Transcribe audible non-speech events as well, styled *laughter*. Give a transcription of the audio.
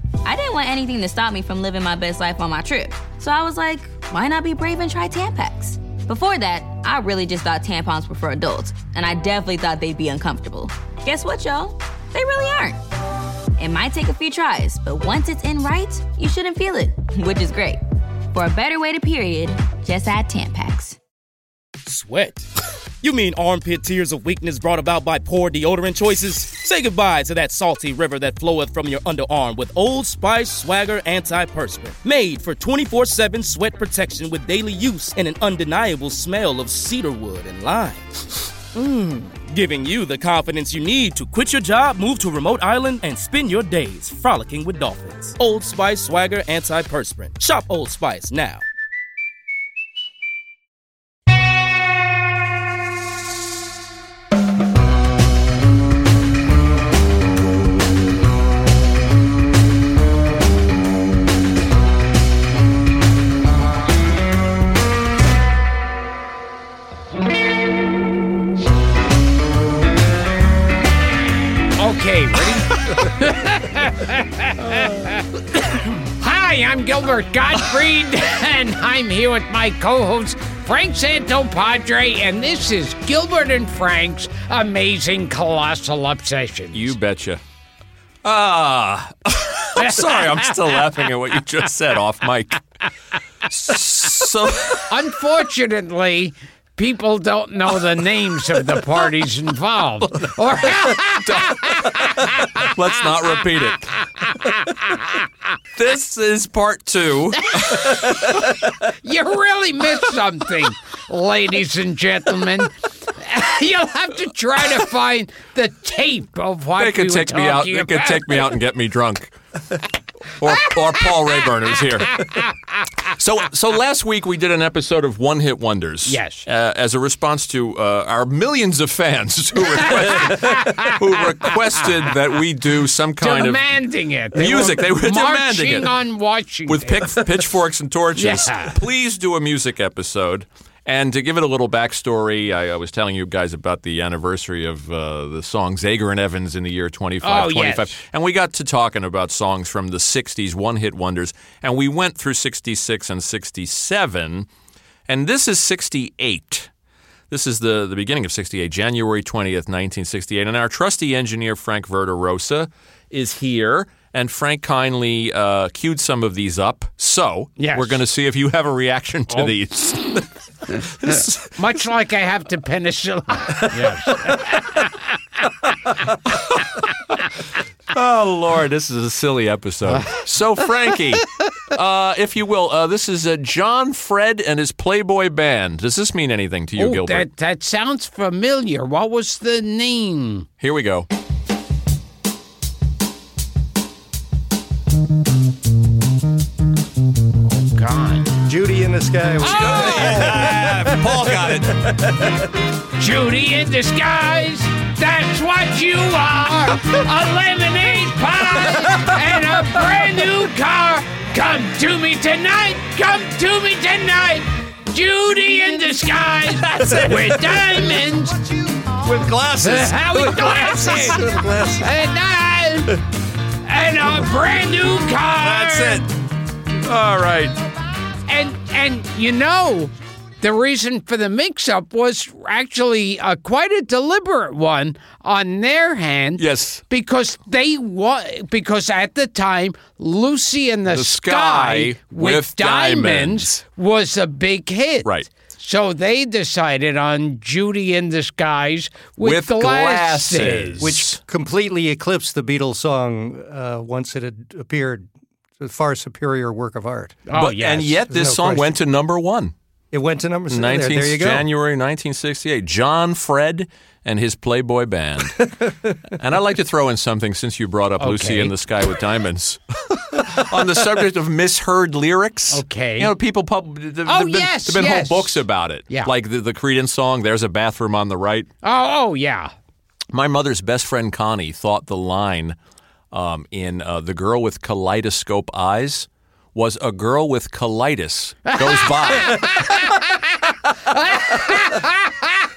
I didn't want anything to stop me from living my best life on my trip, so I was like, why not be brave and try Tampax? Before that, I really just thought tampons were for adults, and I definitely thought they'd be uncomfortable. Guess what, y'all? They really aren't. It might take a few tries, but once it's in right, you shouldn't feel it, *laughs* which is great. For a better way to period, just add Tampax. Sweat? You mean armpit tears of weakness brought about by poor deodorant choices? Say goodbye to that salty river that floweth from your underarm with Old Spice Swagger Antiperspirant. Made for 24 7 sweat protection with daily use and an undeniable smell of cedarwood and lime. Mmm. Giving you the confidence you need to quit your job, move to a remote island, and spend your days frolicking with dolphins. Old Spice Swagger Antiperspirant. Shop Old Spice now. Okay, ready? Hi, I'm Gilbert Gottfried, *laughs* and I'm here with my co-host Frank Santopadre, and this is Gilbert and Frank's amazing colossal obsession. You betcha. Ah, I'm sorry. I'm still laughing at what you just said off mic. So, Unfortunately, people don't know the names of the parties *laughs* involved. Or *laughs* let's not repeat it. *laughs* This is part two. you really missed something, ladies and gentlemen. *laughs* You'll have to try to find the tape of what They we could were take me out. talking They could about. take me out and get me drunk. Or, or Paul Rayburn who's here. So so last week we did an episode of One Hit Wonders. Yes. Uh, as a response to uh, our millions of fans who requested, who requested that we do some kind of demanding it. They Music, were they were demanding marching it. on Washington. with pick, pitchforks and torches. Yeah. Please do a music episode. And to give it a little backstory, I, I was telling you guys about the anniversary of uh, the song Zager and Evans in the year 2525. Oh, yes. And we got to talking about songs from the 60s, one hit wonders. And we went through 66 and 67. And this is 68. This is the, the beginning of 68, January 20th, 1968. And our trusty engineer, Frank Verderosa, is here. And Frank kindly uh, queued some of these up. So Yes. Oh. we're going to see if you have a reaction *laughs* to these. Much like I have to penicillin. *laughs* oh, Lord, this is a silly episode. *laughs* so, Frankie, uh, if you will, uh, this is uh, John Fred and his Playboy Band. Does this mean anything to you, Oh, Gilbert? that, that sounds familiar. What was the name? Here *laughs* we go. God. Judy in the Sky. was- Paul got it. Judy in disguise. That's what you are. a lemonade pie and a brand new car. Come to me tonight. Come to me tonight. Judy in *laughs* disguise. That's it. With diamonds. With glasses. How we glasses. Glasses. and I and a brand new car. That's it. All right. And and you know, the reason for the mix-up was actually uh, quite a deliberate one on their hand. Yes. Because they wa- because at the time Lucy in the, The Sky with, with diamonds, Diamonds. was a big hit. Right. So they decided on Judy in disguise with, With glasses. Which completely eclipsed the Beatles song uh, once it had appeared. A far superior work of art. Oh But- yes. And yet this There's no song went to number one. It went to number six. There, 19th there you go. January 1968. John Fred and his Playboy Band. and I'd like to throw in something since you brought up Lucy Okay. in the Sky with Diamonds. *laughs* On the subject of misheard lyrics. Okay. You know, people pub- th- th- Oh, there've been, yes, there've been yes. whole books about it. Yeah. Like the, the Credence song, There's a Bathroom on the Right. Oh, oh yeah. My mother's best friend Connie thought the line um, in uh, "The Girl with Kaleidoscope *laughs* Eyes" was "A girl with colitis goes by."